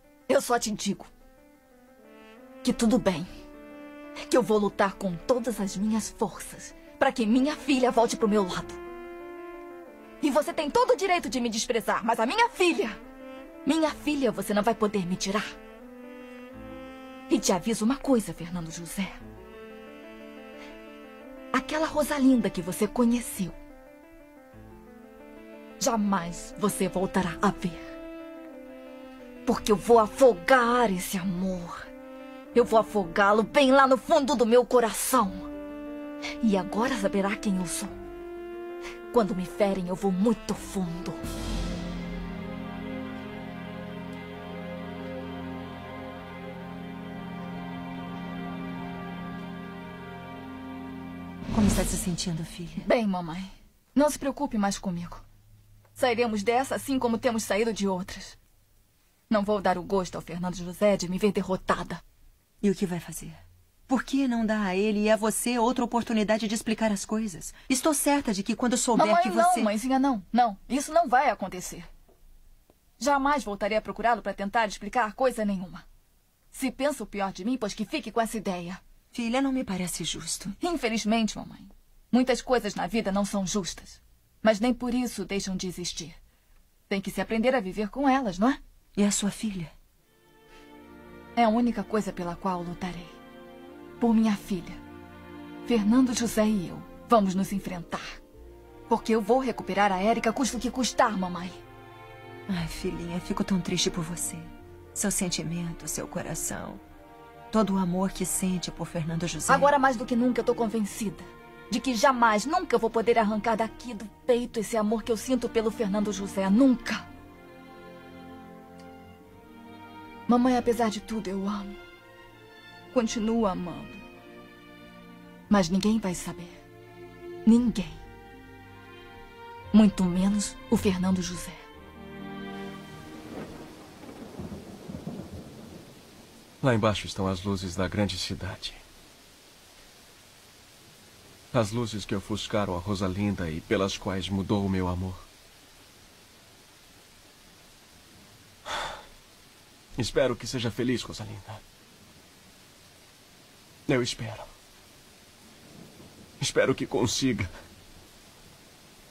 Eu só te digo que tudo bem. Que eu vou lutar com todas as minhas forças para que minha filha volte pro meu lado. E você tem todo o direito de me desprezar, mas a minha filha, minha filha, você não vai poder me tirar. E te aviso uma coisa, Fernando José. Aquela Rosalinda que você conheceu, jamais você voltará a ver. Porque eu vou afogar esse amor. Eu vou afogá-lo bem lá no fundo do meu coração. E agora saberá quem eu sou. Quando me ferem, eu vou muito fundo. Como está se sentindo, filha? Bem, mamãe. Não se preocupe mais comigo. Sairemos dessa assim como temos saído de outras. Não vou dar o gosto ao Fernando José de me ver derrotada. E o que vai fazer? Por que não dá a ele e a você outra oportunidade de explicar as coisas? Estou certa de que quando souber Mamãe, que você... não, mãezinha, não. Não, isso não vai acontecer. Jamais voltarei a procurá-lo para tentar explicar coisa nenhuma. Se pensa o pior de mim, pois que fique com essa ideia. Filha, não me parece justo. Infelizmente, mamãe. Muitas coisas na vida não são justas. Mas nem por isso deixam de existir. Tem que se aprender a viver com elas, não é? E a sua filha? É a única coisa pela qual lutarei. Por minha filha. Fernando José e eu vamos nos enfrentar. Porque eu vou recuperar a Érica, custa o que custar, mamãe. Ai, filhinha, fico tão triste por você. Seu sentimento, seu coração. Todo o amor que sente por Fernando José. Agora, mais do que nunca, eu estou convencida de que jamais, nunca vou poder arrancar daqui do peito esse amor que eu sinto pelo Fernando José. Nunca. Mamãe, apesar de tudo, eu amo. Continuo amando. Mas ninguém vai saber. Ninguém. Muito menos o Fernando José. Lá embaixo estão as luzes da grande cidade. As luzes que ofuscaram a Rosalinda e pelas quais mudou o meu amor. Espero que seja feliz, Rosalinda. Eu espero. Espero que consiga.